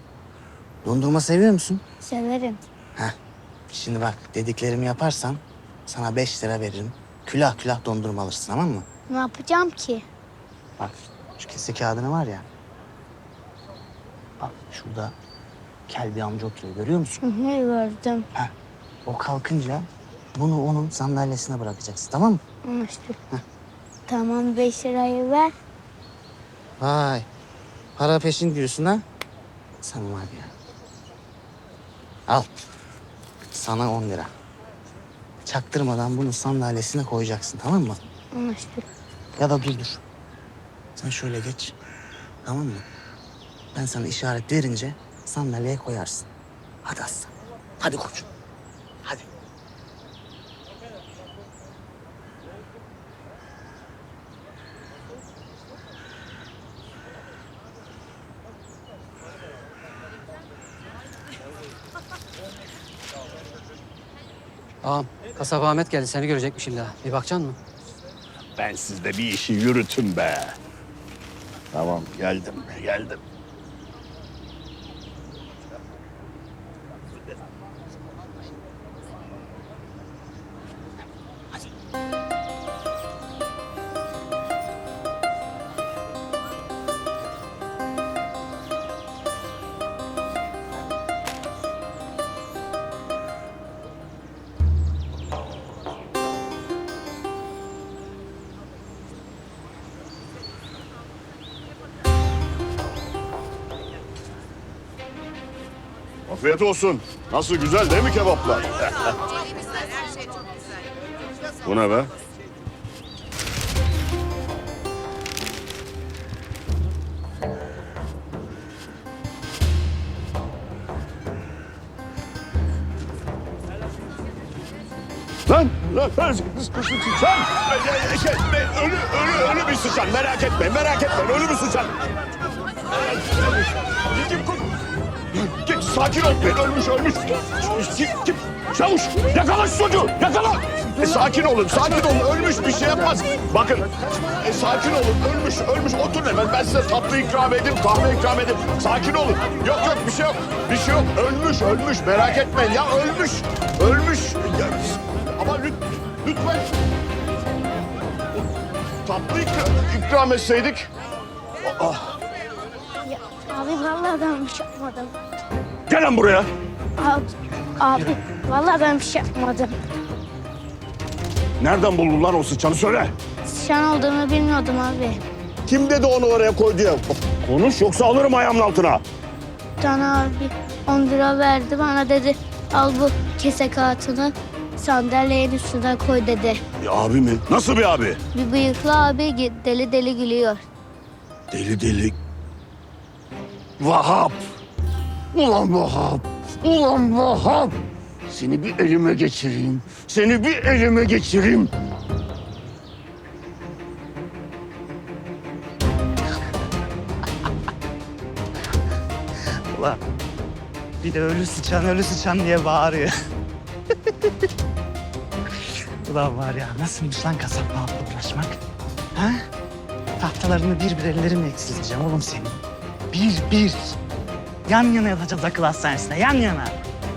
Dondurma seviyor musun? Severim. Heh. Şimdi bak dediklerimi yaparsan sana beş lira veririm. Külah külah dondurma alırsın tamam mı? Ne yapacağım ki? Bak şu kese kağıdını var ya. Bak şurada kel bir amca oturuyor görüyor musun? Hı hı gördüm. Heh. O kalkınca bunu onun sandalyesine bırakacaksın tamam mı? Anlaştık. Tamam beş lirayı ver. Vay. Para peşin diyorsun ha? Sen var ya. Al. Sana on lira. Çaktırmadan bunu sandalyesine koyacaksın tamam mı? Anlaştık. Ya da dur dur. Sen şöyle geç. Tamam mı? Ben sana işaret verince sandalyeye koyarsın. Hadi aslan. Hadi koçum. Hadi. Ağam, kasap Ahmet geldi. Seni görecekmiş illa. Bir bakacaksın mı? Ben sizde bir işi yürütün be. Tamam geldim geldim. Afiyet olsun. Nasıl güzel değil mi kebaplar? Bu ne be? Lan, lan, lan, sen, şey, ölü, ölü, ölü bir sıçan, merak etme, merak etme, ölü bir sıçan. Git, sakin ol, ben ölmüş, ölmüş. Kim, kim, çavuş, yakala şu çocuğu, yakala. E, sakin olun, sakin olun, ölmüş bir şey yapmaz. Bakın, e, sakin olun, ölmüş, ölmüş. Oturun hemen, ben size tatlı ikram edeyim, kahve ikram edeyim. Sakin olun. Yok yok, bir şey yok, bir şey yok. Ölmüş, ölmüş, merak etmeyin ya, ölmüş, ölmüş. Ya, ama lüt, lütfen. Tatlı ikram, ikram etseydik. Ya, abi vallahi ben şey yapmadım. Gel lan buraya. Abi, abi vallahi ben bir şey yapmadım. Nereden buldun lan o sıçanı söyle. Şan olduğunu bilmiyordum abi. Kim dedi onu oraya koy diye? Konuş yoksa alırım ayağımın altına. Tane abi 10 lira verdi bana dedi al bu kese kağıtını sandalyenin üstüne koy dedi. Bir abi mi? Nasıl bir abi? Bir bıyıklı abi deli deli gülüyor. Deli deli. Vahap. Ulan Vahap. Ulan Vahap. Seni bir elime geçireyim. Seni bir elime geçireyim. Ulan bir de ölü sıçan ölü sıçan diye bağırıyor. Ulan var ya nasılmış lan kasapla uğraşmak? Ha? Tahtalarını bir bir ellerimle eksilteceğim oğlum senin. Bir bir. Yan yana yatacağız akıl hastanesine yan yana.